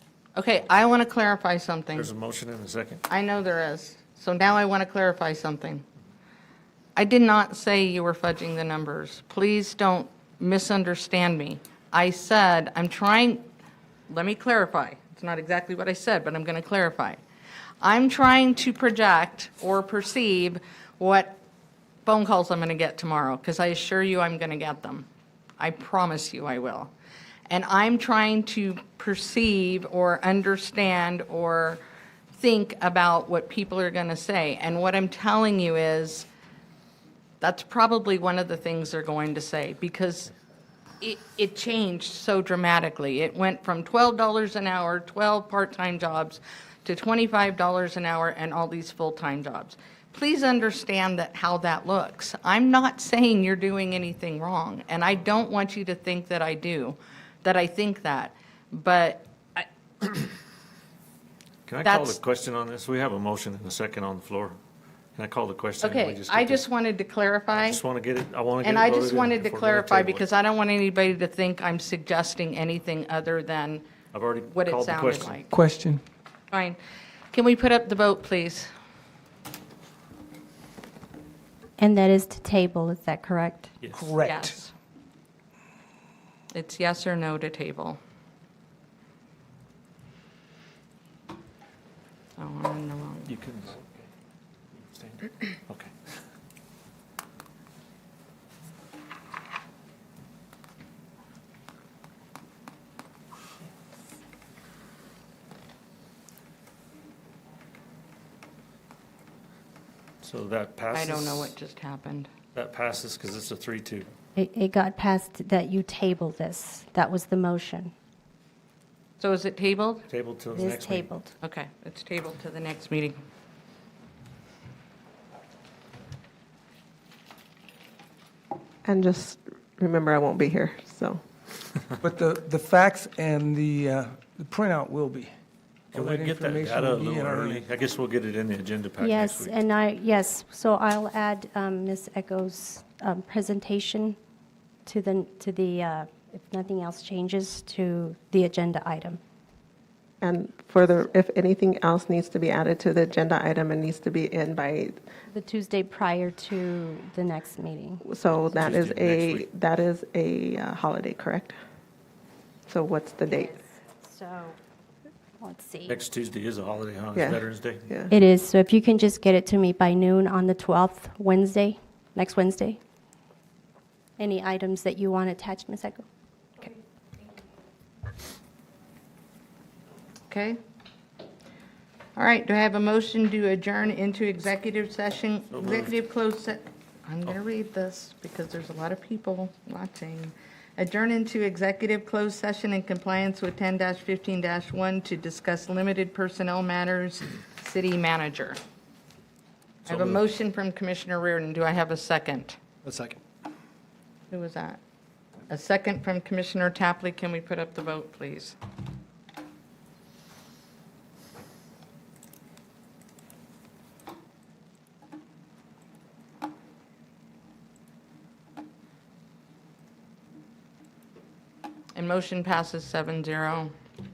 Okay, I want to clarify something. There's a motion and a second. I know there is. So now I want to clarify something. I did not say you were fudging the numbers. Please don't misunderstand me. I said, I'm trying, let me clarify. It's not exactly what I said, but I'm going to clarify. I'm trying to project or perceive what phone calls I'm going to get tomorrow, because I assure you I'm going to get them. I promise you I will. And I'm trying to perceive or understand or think about what people are going to say. And what I'm telling you is, that's probably one of the things they're going to say, because it, it changed so dramatically. It went from $12 an hour, 12 part-time jobs, to $25 an hour and all these full-time jobs. Please understand that, how that looks. I'm not saying you're doing anything wrong, and I don't want you to think that I do, that I think that. But I- Can I call the That's- question on this? We have a motion and a second on the floor. Can I call the question? and we Okay, get I the- just wanted to clarify. Just want to get it, I want to get it And I voted just in wanted to before we're gonna clarify, table it. because I don't want anybody to think I'm suggesting anything other than I've already what it called the sounded question. like. Question. Fine. Can we put up the vote, please? And that is to table, is that correct? Yes. Correct. Yes. It's yes or no to table. Oh, I'm in the wrong. You can. Okay. So that I passes. don't know what just happened. That passes because it's a three-two. It, it got passed that you table this. That was the motion. So is it tabled? Table till It the is next meeting. tabled. Okay, it's tabled to the next meeting. And just remember, I won't be here, so. But the, the facts and the, uh, the printout will be. Can All we get that information data a will be little in our early? hand. I guess we'll get it in the agenda pack Uh, next Yes, week. and I, yes, so I'll add um, Ms. Echo's um, presentation to the, to the, uh, if nothing else changes, to the agenda item. And further, if anything else needs to be added to the agenda item, it needs to be in by, The Tuesday prior to the next meeting. so that is Tuesday, next a, week. that is a uh, holiday, correct? So what's the date? So, let's see. Next Tuesday is a holiday, huh? It's Yeah. Veterans Day. Yeah, It is, so if you can just get it to me by noon on the 12th, Wednesday, next Wednesday. Any items that you want attached, Ms. Echo? Okay? All right, do I have a motion to adjourn into executive session, moved. executive closed se, I'm going to read this because there's a lot of people watching. Adjourn into executive closed session in compliance with 10-15-1 to discuss limited personnel matters, city manager. I have a motion from Commissioner Reardon. Do I have a second? A second. Who was that? A second from Commissioner Tapley. Can we put up the vote, please? And motion passes 7-0.